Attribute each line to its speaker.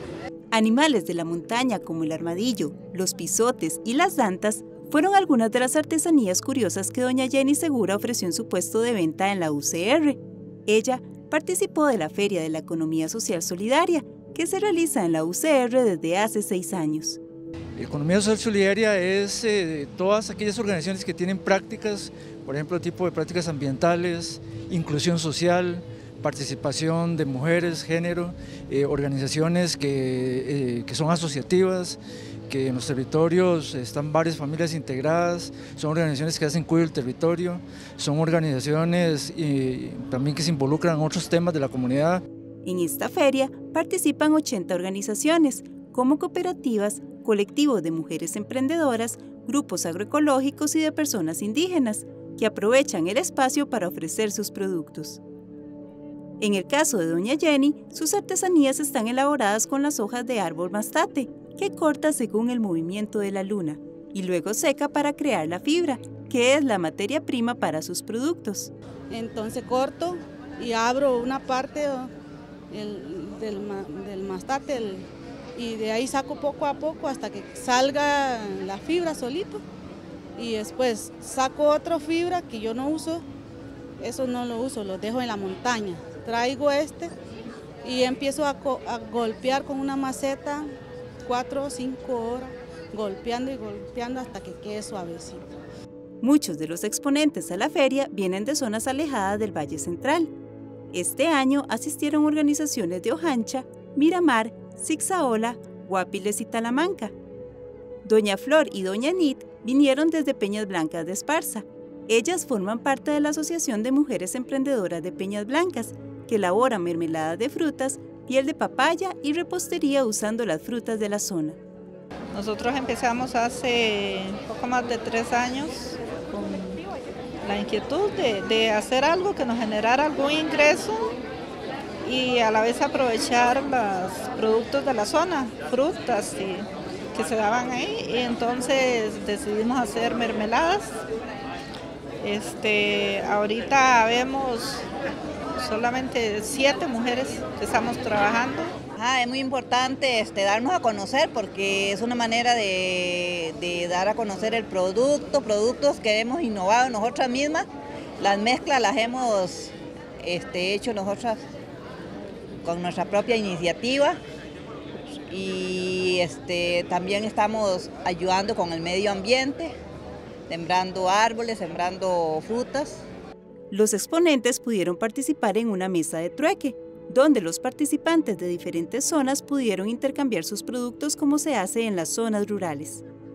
Speaker 1: Animales de la montaña como el armadillo, los pisotes y las dantas fueron algunas de las artesanías curiosas que doña Jenny Segura ofreció en su puesto de venta en la UCR. Ella participó de la Feria de la Economía Social Solidaria, que se realiza en la UCR desde hace seis años.
Speaker 2: Economía Social Solidaria es eh, todas aquellas organizaciones que tienen prácticas, por ejemplo, tipo de prácticas ambientales, inclusión social, participación de mujeres, género, eh, organizaciones que, eh, que son asociativas, que en los territorios están varias familias integradas, son organizaciones que hacen cuidado del territorio, son organizaciones y también que se involucran en otros temas de la comunidad.
Speaker 1: En esta feria participan 80 organizaciones, como cooperativas, colectivos de mujeres emprendedoras, grupos agroecológicos y de personas indígenas, que aprovechan el espacio para ofrecer sus productos. En el caso de Doña Jenny, sus artesanías están elaboradas con las hojas de árbol mastate, que corta según el movimiento de la luna, y luego seca para crear la fibra, que es la materia prima para sus productos.
Speaker 3: Entonces corto y abro una parte del, mastate y de ahí saco poco a poco hasta que salga la fibra solito y después saco otra fibra que yo no uso, eso no lo uso, lo dejo en la montaña. Traigo este y empiezo a, golpear con una maceta cuatro o cinco horas, golpeando y golpeando hasta que quede suavecito.
Speaker 1: Muchos de los exponentes a la feria vienen de zonas alejadas del Valle Central. Este año asistieron organizaciones de Ojancha, Miramar, Zixaola, Guapiles y Talamanca. Doña Flor y Doña Nit vinieron desde Peñas Blancas de Esparza. Ellas forman parte de la Asociación de Mujeres Emprendedoras de Peñas Blancas, que elabora mermelada de frutas, piel de papaya y repostería usando las frutas de la zona.
Speaker 4: Nosotros empezamos hace poco más de tres años con la inquietud de, hacer algo que nos generara algún ingreso y a la vez aprovechar los productos de la zona, frutas que se daban ahí. Y entonces decidimos hacer mermeladas. Este, ahorita vemos solamente siete mujeres que estamos trabajando.
Speaker 5: Ah, es muy importante este, darnos a conocer porque es una manera de, dar a conocer el producto, productos que hemos innovado nosotras mismas. Las mezclas las hemos este, hecho nosotras con nuestra propia iniciativa y este, también estamos ayudando con el medio ambiente, sembrando árboles, sembrando frutas.
Speaker 1: Los exponentes pudieron participar en una mesa de trueque, donde los participantes de diferentes zonas pudieron intercambiar sus productos como se hace en las zonas rurales.